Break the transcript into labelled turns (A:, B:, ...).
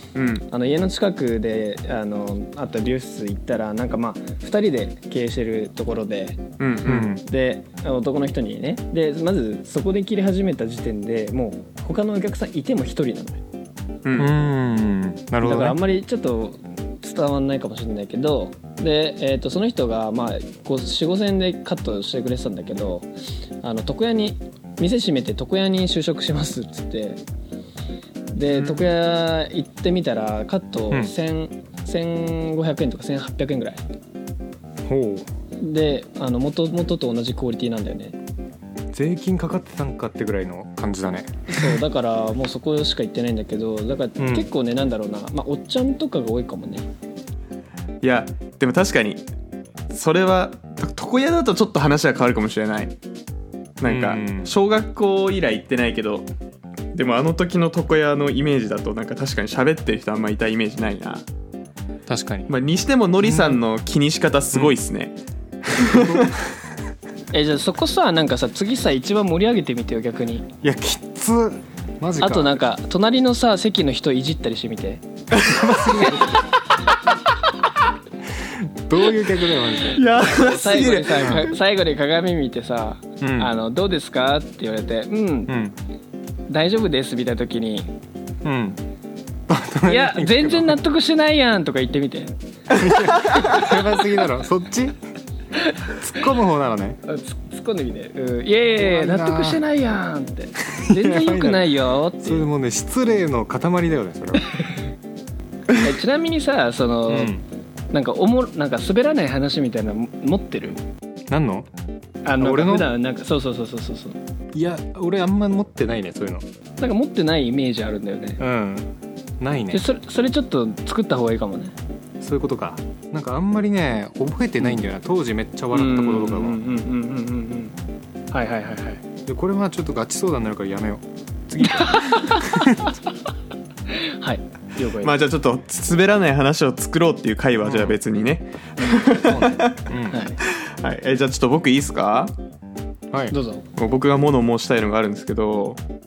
A: えうん
B: あの家の近くであのあった美容室行ったらなんかまあ2人で経営してるところで
A: うんう
C: うんん
B: で男の人にねでまずそこで切り始めた時点でもう他のお客さんいても1人なのよ
A: うん
C: うん、なるほ
B: だからあ
C: ど
B: ん
C: ね
B: まりちょっと伝わんないかもしれないけどで、えー、とその人が、まあ、45,000円でカットしてくれてたんだけどあの床屋に店閉めて床屋に就職しますっつってで、
A: うん
B: 床屋行ってみたらカット
C: うん
B: 1000 1500円とか1800円ぐらい
C: ほう
B: であの元々と同じクオリティなんだよね
C: 税金かかってたんかってぐらいの感じだね
B: そうだからもうそこしか行ってないんだけどだから
C: うん
B: 結構ね、なんだろうな、まあ、おっちゃんとかが多いかもね
A: いやでも確かにそれはと床屋だとちょっと話は変わるかもしれないなんか
C: うん
A: 小学校以来行ってないけどでもあの時の床屋のイメージだとなんか確かに喋ってる人あんまいたイメージないな、
C: 確かに
A: まあ、にしてものりさんの気にし方すごいっすね、
B: えじゃあそこさなんかさ次さ一番盛り上げてみてよ逆に
C: いやきっつマジか
B: あとなんか隣のさ席の人いじったりしてみて
C: どういう客だよマジで
A: いやばす
B: 最
A: ぎ
B: 後に
A: る
B: さか最後に鏡見てさ「
C: うん
B: あのどうですか?」って言われて「うん
C: うん
B: 大丈夫です」みたいな時 に
C: うん
B: 「いや全然納得してないやん」とか言ってみて
C: やばすぎだろそっち突っ込む方なのね
B: あつ突っ込んでみて「うん、いやいやいや
C: 怖いな
B: 納得してないやん」って「全然よくないよ」って
C: それもうね失礼の塊だよねそれは
B: えちなみにさその、
C: うん
B: なんかおもなんか滑らない話みたいなの持ってる
C: 何の
B: あの
C: 俺の
B: 普段なんかそうそうそうそうそうそう
C: いや俺あんま持ってないねそういうの
B: なんか持ってないイメージあるんだよね
C: うんないね
B: でそれそれちょっと作った方がいいかもね
C: そういうことかなんかあんまりね覚えてないんだよな当時めっちゃ笑ったことと
B: う
C: か
B: んう
C: も
B: んうんうんうんうんはいはいはいはい
C: でこれはちょっとガチ相談になるからやめよ
B: はい了解
A: まあじゃあちょっと滑らない話を作ろうっていう回はじゃあ別にね、
C: う、うん
B: は
A: はい、えじゃあちょっと僕いいですか
C: はい
B: い、どうぞ
A: 僕が物申したいのがあるんですけど